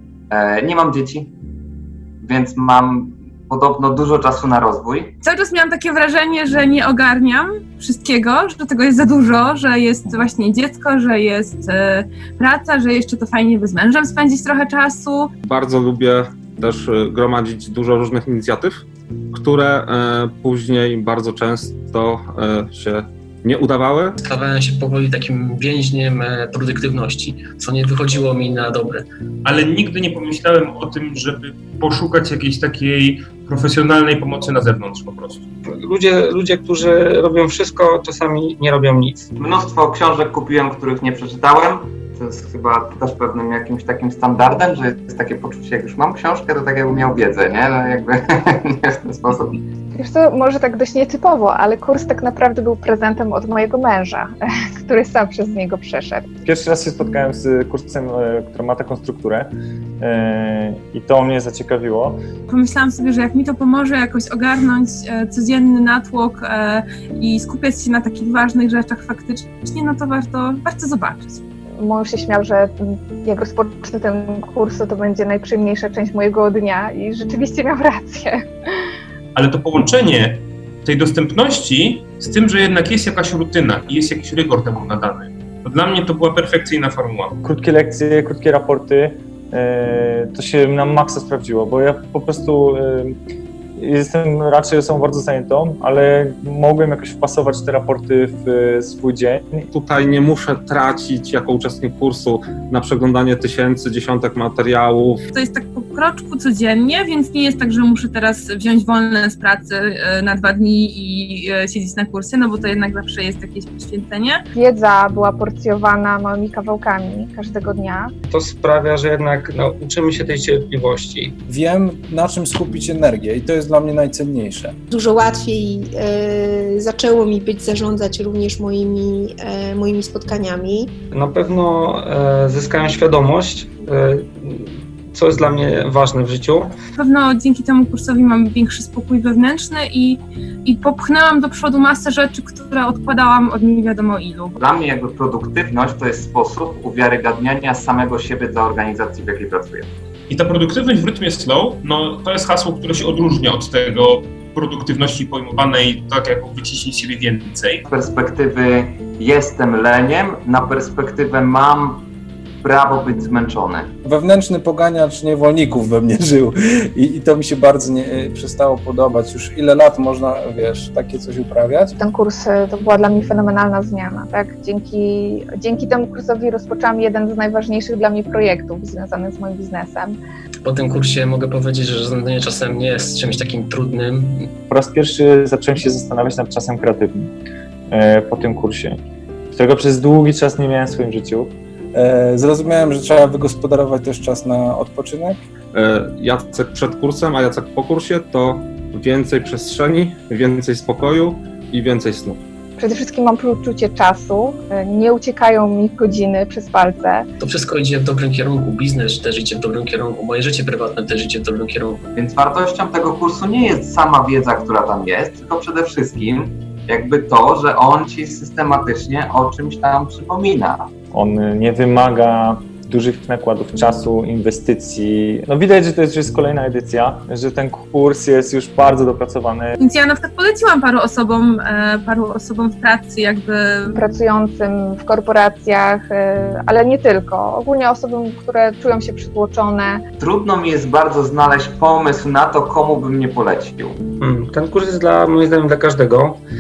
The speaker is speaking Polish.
E, Nie mam dzieci, więc mam podobno dużo czasu na rozwój. Cały czas miałam takie wrażenie, że nie ogarniam wszystkiego, że tego jest za dużo, że jest właśnie dziecko, że jest e, praca, że jeszcze to fajnie by z mężem spędzić trochę czasu. Bardzo lubię też y, gromadzić dużo różnych inicjatyw, które e, później bardzo często e, się nie udawały. stawałem się powoli takim więźniem e, produktywności, co nie wychodziło mi na dobre. ale nigdy nie pomyślałem o tym, żeby poszukać jakiejś takiej profesjonalnej pomocy na zewnątrz po prostu. ludzie, ludzie, którzy robią wszystko, czasami nie robią nic. Mnóstwo książek kupiłem, których nie przeczytałem. To jest chyba też pewnym jakimś takim standardem, że jest takie poczucie, jak już mam książkę, to tak jakbym miał wiedzę, nie? No jakby nie w ten sposób. Wiesz co, może tak dość nietypowo, ale kurs tak naprawdę był prezentem od mojego męża, który sam przez niego przeszedł. Pierwszy raz się spotkałem z kursem, e, który ma taką strukturę e, i to mnie zaciekawiło. Pomyślałam sobie, że jak mi to pomoże jakoś ogarnąć e, codzienny natłok i skupiać się na takich ważnych rzeczach faktycznie, no to warto, warto zobaczyć. Mąż się śmiał, że jak rozpocznę ten kurs, to to będzie najprzyjemniejsza część mojego dnia i rzeczywiście miał rację. Ale to połączenie tej dostępności z tym, że jednak jest jakaś rutyna i jest jakiś rygor temu nadany, to dla mnie to była perfekcyjna formuła. Krótkie lekcje, krótkie raporty, e, to się na maksa sprawdziło, bo ja po prostu e, jestem raczej osobą bardzo zajętą, ale mogłem jakoś wpasować te raporty w e, swój dzień. Tutaj nie muszę tracić jako uczestnik kursu na przeglądanie tysięcy, dziesiątek materiałów. To jest tak po kroczku codziennie, więc nie jest tak, że muszę teraz wziąć wolne z pracy e, na dwa dni i e, siedzieć na kursie, no bo to jednak zawsze jest jakieś poświęcenie. Wiedza była porcjowana małymi kawałkami każdego dnia. To sprawia, że jednak no, uczymy się tej cierpliwości. Wiem, na czym skupić energię i to jest dla mnie najcenniejsze. Dużo łatwiej e, zaczęło mi być zarządzać również moimi, e, moimi spotkaniami. Na pewno e, zyskałem świadomość, e, co jest dla mnie ważne w życiu. Na pewno dzięki temu kursowi mam większy spokój wewnętrzny i, i popchnęłam do przodu masę rzeczy, które odkładałam od nie wiadomo ilu. Dla mnie jakby produktywność to jest sposób uwiarygadniania samego siebie dla organizacji, w jakiej pracuję. I ta produktywność w rytmie slow, no to jest hasło, które się odróżnia od tego produktywności pojmowanej tak jak wyciśnij siebie więcej. Z perspektywy jestem leniem, na perspektywę mam prawo być zmęczony. Wewnętrzny poganiacz niewolników we mnie żył i, i to mi się bardzo nie, przestało podobać. Już ile lat można, wiesz, takie coś uprawiać? Ten kurs e, to była dla mnie fenomenalna zmiana. Tak? Dzięki, dzięki temu kursowi rozpoczęłam jeden z najważniejszych dla mnie projektów związanych z moim biznesem. Po tym kursie mogę powiedzieć, że zarządzanie czasem nie jest czymś takim trudnym. Po raz pierwszy zacząłem się zastanawiać nad czasem kreatywnym e, po tym kursie, którego przez długi czas nie miałem w swoim życiu. E, zrozumiałem, że trzeba wygospodarować też czas na odpoczynek. E, Jacek przed kursem, a Jacek po kursie to więcej przestrzeni, więcej spokoju i więcej snu. Przede wszystkim mam poczucie czasu, e, nie uciekają mi godziny przez palce. To wszystko idzie w dobrym kierunku, biznes też idzie w dobrym kierunku, moje życie prywatne też idzie w dobrym kierunku. Więc wartością tego kursu nie jest sama wiedza, która tam jest, tylko przede wszystkim jakby to, że on ci systematycznie o czymś tam przypomina. On nie wymaga dużych nakładów czasu, inwestycji. No widać, że to jest już kolejna edycja, że ten kurs jest już bardzo dopracowany. Więc ja na przykład poleciłam paru osobom, e, paru osobom w pracy jakby pracującym w korporacjach, e, ale nie tylko. Ogólnie osobom, które czują się przytłoczone. Trudno mi jest bardzo znaleźć pomysł na to, komu bym nie polecił. Mm, Ten kurs jest dla, moim zdaniem dla każdego,